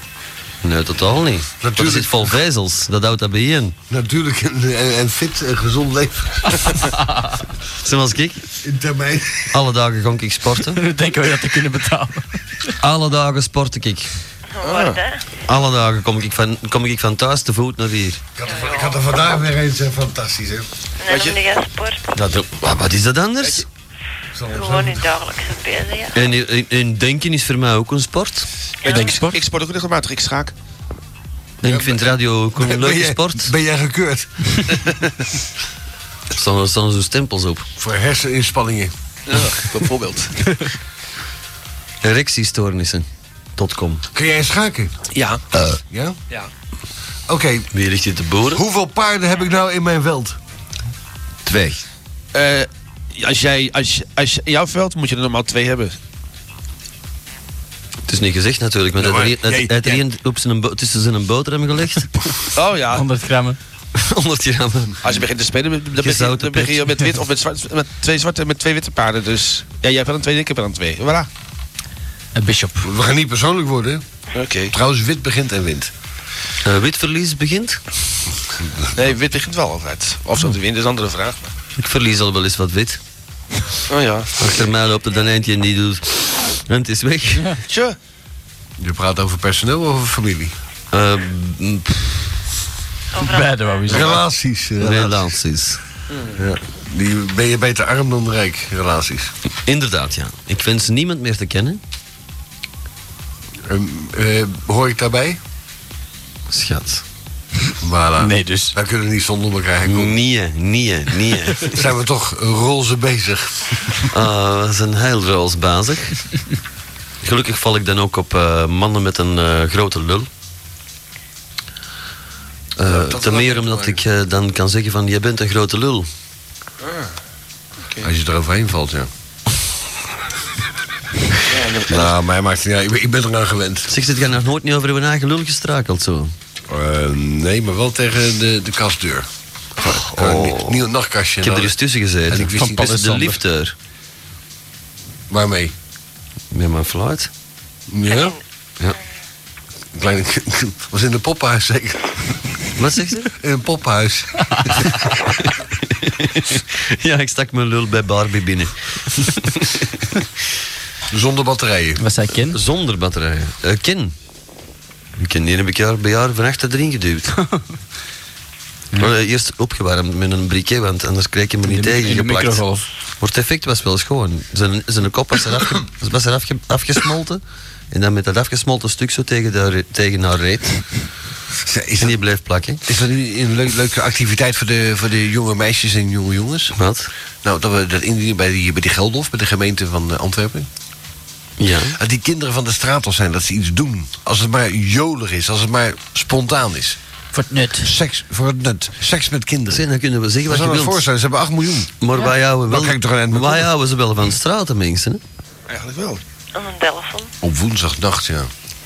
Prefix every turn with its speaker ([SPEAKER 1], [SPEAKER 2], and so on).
[SPEAKER 1] Nee, totaal niet. Natuurlijk. Dat
[SPEAKER 2] Natuurlijk.
[SPEAKER 1] zit vol vezels. Dat houdt dat bij in.
[SPEAKER 2] Natuurlijk, en, en- en fit en gezond leven.
[SPEAKER 1] Zoals ik.
[SPEAKER 2] In termijn.
[SPEAKER 1] Alle dagen gonk ik sporten.
[SPEAKER 3] Denken we dat te kunnen betalen.
[SPEAKER 1] Alle dagen sport ik.
[SPEAKER 4] Wat, hè?
[SPEAKER 1] Alle dagen kom ik van, kom ik van thuis te voet naar hier.
[SPEAKER 2] Ik had, er, ik had er vandaag weer eens eh, fantastisch, hè?
[SPEAKER 4] En dan moet je gaan sporten.
[SPEAKER 1] Dat, wa- wat is dat anders?
[SPEAKER 4] Gewoon je dagelijkse bezig, ja.
[SPEAKER 1] En, en, en denken is voor mij ook een sport.
[SPEAKER 5] Ik, sport. ik sport ook regelmatig, ik schaak.
[SPEAKER 1] En ik vind radio ook een leuke
[SPEAKER 2] jij-
[SPEAKER 1] sport.
[SPEAKER 2] Ben jij gekeurd?
[SPEAKER 1] Er staan, er staan zo stempels op.
[SPEAKER 2] Voor herseninspanningen.
[SPEAKER 5] Ja, bijvoorbeeld.
[SPEAKER 1] Erectiestoornissen.com.
[SPEAKER 2] Kun jij schaken?
[SPEAKER 5] Ja.
[SPEAKER 2] Ja?
[SPEAKER 5] Ja.
[SPEAKER 2] Oké,
[SPEAKER 1] Eh, Wie ligt hier te boren?
[SPEAKER 2] hoeveel paarden heb ik nou in mijn veld?
[SPEAKER 1] Twee.
[SPEAKER 5] Eh, als jij, als, als, in jouw veld moet je er normaal twee hebben.
[SPEAKER 1] Het is niet gezegd natuurlijk, maar
[SPEAKER 5] Ja,
[SPEAKER 1] dat
[SPEAKER 5] maar
[SPEAKER 1] er een- dat
[SPEAKER 5] jij-
[SPEAKER 1] dat er een op zijn bo- tussen zijn boterham gelegd.
[SPEAKER 5] Oh ja.
[SPEAKER 3] 100 grammen.
[SPEAKER 1] 100 gram.
[SPEAKER 5] Als je begint te spelen, dan begin, je-
[SPEAKER 1] Gezouten
[SPEAKER 5] dan begin je
[SPEAKER 1] pit.
[SPEAKER 5] met wit of met, zwart, met twee zwarte en met twee witte paarden. Dus ja, jij hebt wel een twee, ik heb wel een twee. Voilà.
[SPEAKER 3] Een bishop.
[SPEAKER 2] We gaan niet persoonlijk worden. hè?
[SPEAKER 5] Oké.
[SPEAKER 2] Trouwens, wit begint en wint.
[SPEAKER 1] Eh, witverlies begint.
[SPEAKER 5] Nee, wit begint wel altijd. Of zo te winnen is een andere vraag. maar-
[SPEAKER 1] Ik verlies al wel eens wat wit.
[SPEAKER 5] Oh ja.
[SPEAKER 1] Achter mij loopt er dan eentje en die doet... En het is weg.
[SPEAKER 5] Tja.
[SPEAKER 2] Je praat over personeel of over familie?
[SPEAKER 1] Eh, mm, pff,
[SPEAKER 3] Beide wou je zeggen.
[SPEAKER 2] Relaties. eh,
[SPEAKER 1] relaties.
[SPEAKER 2] Ja. Die ben je beter arm dan rijk, relaties.
[SPEAKER 1] Inderdaad, ja. Ik wens niemand meer te kennen.
[SPEAKER 2] Ehm, eh, hoor ik daarbij?
[SPEAKER 1] Schat.
[SPEAKER 2] Voilà.
[SPEAKER 3] Nee, dus.
[SPEAKER 2] Daar kunnen we niet zonder elkaar heen komen.
[SPEAKER 1] Nee, nee, nee.
[SPEAKER 2] Zijn we toch roze bezig?
[SPEAKER 1] Ah, we zijn heel roos bezig. Gelukkig val ik dan ook op eh, mannen met een eh, grote lul. Eh,
[SPEAKER 2] dat had
[SPEAKER 1] ten meer
[SPEAKER 2] ook
[SPEAKER 1] omdat
[SPEAKER 2] te
[SPEAKER 1] ik eh, dan kan zeggen van, jij bent een grote lul.
[SPEAKER 2] Als je er overheen valt, ja.
[SPEAKER 5] Ja, en dan-
[SPEAKER 2] Nou, mij maakt het niet uit. Ik ben- Ik ben eraan gewend.
[SPEAKER 1] Zeg, zit jij nog nooit niet over je eigen lul gestrakeld zo?
[SPEAKER 2] Eh, nee, maar wel tegen de, de kastdeur. Oh. Nieuw nachtkastje.
[SPEAKER 1] Ik heb
[SPEAKER 2] en
[SPEAKER 1] er
[SPEAKER 2] dan-
[SPEAKER 1] eens tussen
[SPEAKER 2] En
[SPEAKER 1] gezeten.
[SPEAKER 2] ik wist
[SPEAKER 1] Van
[SPEAKER 2] niet-
[SPEAKER 1] Paul de
[SPEAKER 3] Sander.
[SPEAKER 1] liefdeur.
[SPEAKER 2] Waarmee?
[SPEAKER 1] Met mijn fluit.
[SPEAKER 2] Ja?
[SPEAKER 1] Ja.
[SPEAKER 2] Kleine, was in een poppenhuis zeker.
[SPEAKER 1] Wat zegt ze?
[SPEAKER 2] In een poppenhuis.
[SPEAKER 1] ja, ik stak mijn lul bij Barbie binnen.
[SPEAKER 2] Zonder batterijen.
[SPEAKER 3] Wat zei Ken?
[SPEAKER 1] Zonder batterijen. Eh, kin. Kin, die heb ik jaar bij jaar van achter erin geduwd. Maar, eh, eerst opgewarmd met een briquet, want anders kreeg je me niet
[SPEAKER 3] In de- in de
[SPEAKER 1] tegengeplakt. Maar
[SPEAKER 3] microgolf.
[SPEAKER 1] het effect was wel schoon. Zijn, zijn kop was, er afge, was er afge- afgesmolten. En dan met dat afgesmolten stuk zo tegen, de, re- tegen haar reet.
[SPEAKER 2] Is
[SPEAKER 1] En
[SPEAKER 2] dat,
[SPEAKER 1] die bleef plakken.
[SPEAKER 2] is dat nu een leuk- leuke activiteit voor de, voor de jonge meisjes en jonge jongens?
[SPEAKER 1] Wat?
[SPEAKER 2] Nou, dat we dat indienen bij die, bij die Geldof, bij de gemeente van eh, Antwerpen.
[SPEAKER 1] Ja.
[SPEAKER 2] Dat die kinderen van de straat al zijn, dat ze iets doen. Als het maar jolig is, als het maar spontaan is.
[SPEAKER 3] Voor het nut.
[SPEAKER 2] Seks voor het nut. Seks met kinderen.
[SPEAKER 1] Zeg, dan kunnen we zeggen
[SPEAKER 2] Dat
[SPEAKER 1] wat
[SPEAKER 2] zou
[SPEAKER 1] je
[SPEAKER 2] me
[SPEAKER 1] wilt.
[SPEAKER 2] voorstellen, ze hebben 8 miljoen.
[SPEAKER 1] Maar wij houden,
[SPEAKER 2] Dan kijk ik toch aan het
[SPEAKER 1] wel,
[SPEAKER 2] bekomen.
[SPEAKER 1] wij houden ze wel van straten, mensen. hè?
[SPEAKER 5] Eigenlijk wel.
[SPEAKER 4] Dat is een telefoon.
[SPEAKER 2] Op woensdagnacht, ja.